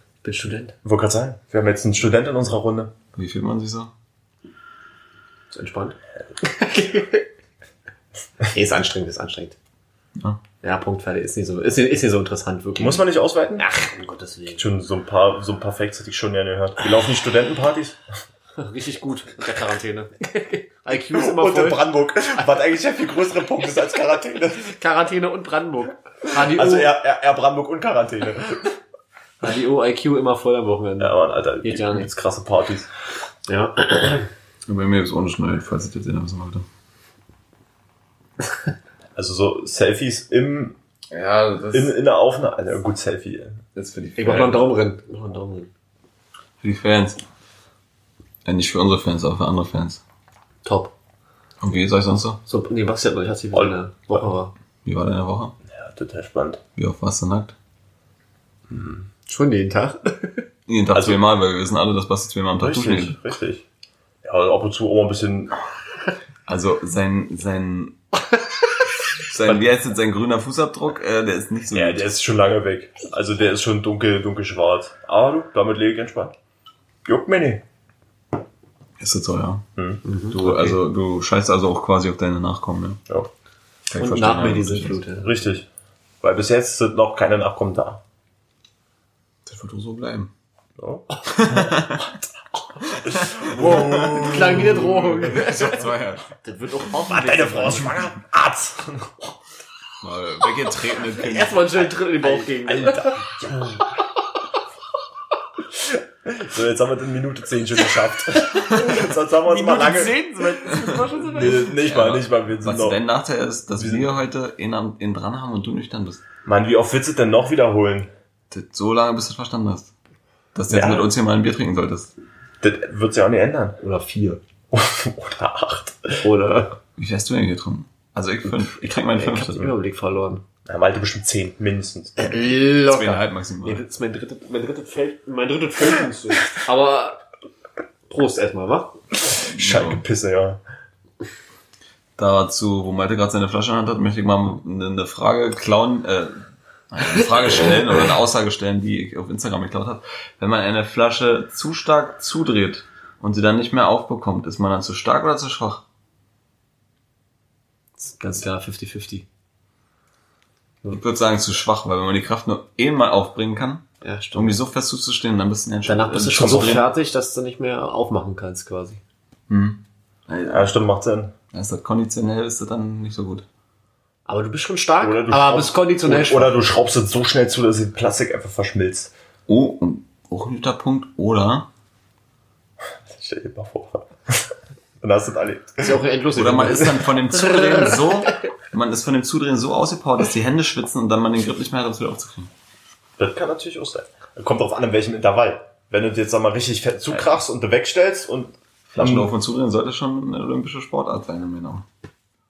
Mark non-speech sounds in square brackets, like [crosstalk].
Bin Student. Wollte gerade sagen, wir haben jetzt einen Student in unserer Runde. Wie fühlt man sich so? Ist entspannt. [laughs] nee, ist anstrengend, ist anstrengend. Ja. Ja, Punkt, fertig. Ist nicht so, ist, nicht- ist nicht so interessant, wirklich. Muss man nicht ausweiten? Ach, um Gottes Willen. Schon so ein paar, so ein paar Facts hätte ich schon gerne gehört. Wir laufen die Studentenpartys. Richtig gut mit der [laughs] Quarantäne. IQ ist immer und in voll. Brandenburg, was eigentlich der viel größere Punkt ist als Quarantäne. Quarantäne und Brandenburg. HDO, Also eher, eher, eher Brandenburg und Quarantäne. HDO, IQ immer voll am Wochenende. Ja, Mann, Alter, Geht ja nicht. gibt's krasse Partys. Ja. Und Bei mir ist es ohne Schnell, falls ich das sehen wissen wollte. Also so Selfies im, Ja, das in, in der Aufnahme. Alter, gut, Selfie. ey. ist für die Ich mach mal einen Daumenrennen. Ich mach mal einen Daumenrennen. Für die Fans. Ja, nicht für unsere Fans, aber für andere Fans. Top. Und wie ist euch sonst so? So, nee, Bastian, ich hatte sie Voll. wieder Woche war. Wie war deine Woche? Ja, total spannend. Wie oft warst du nackt? Schon jeden Tag. Jeden Tag Also- zweimal, weil wir wissen alle, dass Basti zweimal am Tag duschen geht. Richtig, richtig. Ja, ab und zu auch mal ein bisschen. Also sein, [laughs] sein, sein, wie heißt das, sein grüner Fußabdruck, äh, der ist nicht so Ja, gut. der ist schon lange weg. Also der ist schon dunkel, dunkelschwarz. Aber du, damit lebe ich entspannt. Juckt mir nicht. Ist das so, ja. Hm. Du, Mhm. Okay. also, du scheißt also auch quasi auf deine Nachkommen, ne? Ja, Kann ich Und verstehen, nach mir ja, diese natürlich. Flut. ja. richtig. Weil bis jetzt sind noch keine Nachkommen da. [laughs] Das wird doch so bleiben. So. Wow. Klang wie eine Drohung. Ich hab zwei. halt. Das wird doch War hoffentlich. deine Frau ist schwanger? Arzt! Mal [laughs] weggetretene Kinder. Erstmal einen schönen Tritt in den Bauch gegen. [laughs] Alter. So, jetzt haben wir es in Minute 10 schon geschafft. [laughs] Sonst haben wir uns mal lange. Nee, nicht mal, nicht mal. Wir sind Was noch. dein Nachteil ist, dass Wir wir, sind- heute ihn, am- ihn dran haben und du nüchtern bist. Mann, wie oft willst du es denn noch wiederholen? Das so lange, bis du es verstanden hast. Dass du jetzt Ja. mit uns hier mal ein Bier trinken solltest. Das wird sich auch nicht ändern. [laughs] Oder vier. Oder acht. Oder. Wie viel hast du denn getrunken? Also ich fünf. Ich trinke meinen Ich hab den fünften. Überblick verloren. Na, Malte bestimmt zehn, mindestens. Äh, Locker. Zweieinhalb Nee, maximal. das ist mein drittes, mein drittes Feld, mein drittes Feld. [laughs] ist so. Aber Prost erstmal, wa? Schalke Pisse, ja. Dazu, wo Malte gerade seine Flasche in der Hand hat, möchte ich mal eine eine Frage klauen, äh, eine Frage stellen oder eine Aussage stellen, die ich auf Instagram geklaut habe. Wenn man eine Flasche zu stark zudreht und sie dann nicht mehr aufbekommt, ist man dann zu stark oder zu schwach? Das ist Ganz klar, 50-50. Ich würde sagen zu schwach, weil wenn man die Kraft nur einmal aufbringen kann, Ja, um stimmt. die so fest zuzustehen, dann bist du ja Danach bist du schon äh, so drin. fertig, dass du nicht mehr aufmachen kannst, quasi. Hm. Ja, stimmt, macht Sinn. Ist das konditionell ist das dann nicht so gut. Aber du bist schon stark, Oder du aber schraubst- bist konditionell Oder, oder du schraubst es so schnell zu, dass die Plastik einfach verschmilzt. Oh, und auch ein guter Punkt. Oder, Stell dir mal vor. [laughs] Dann hast du es erlebt. Ist ja auch endlos. [laughs] oder man ist dann von dem [laughs] Zudrehen so, man ist von dem Zudrehen so ausgepowert, dass die Hände schwitzen und dann man den Grip nicht mehr hat, um es wieder aufzukriegen. Das kann natürlich auch sein. Kommt drauf an, in welchem Intervall. Wenn du jetzt sag mal richtig fett zukrachst und du wegstellst und. Flaschen Mhm. auf und zudrehen sollte schon eine olympische Sportart sein, genau.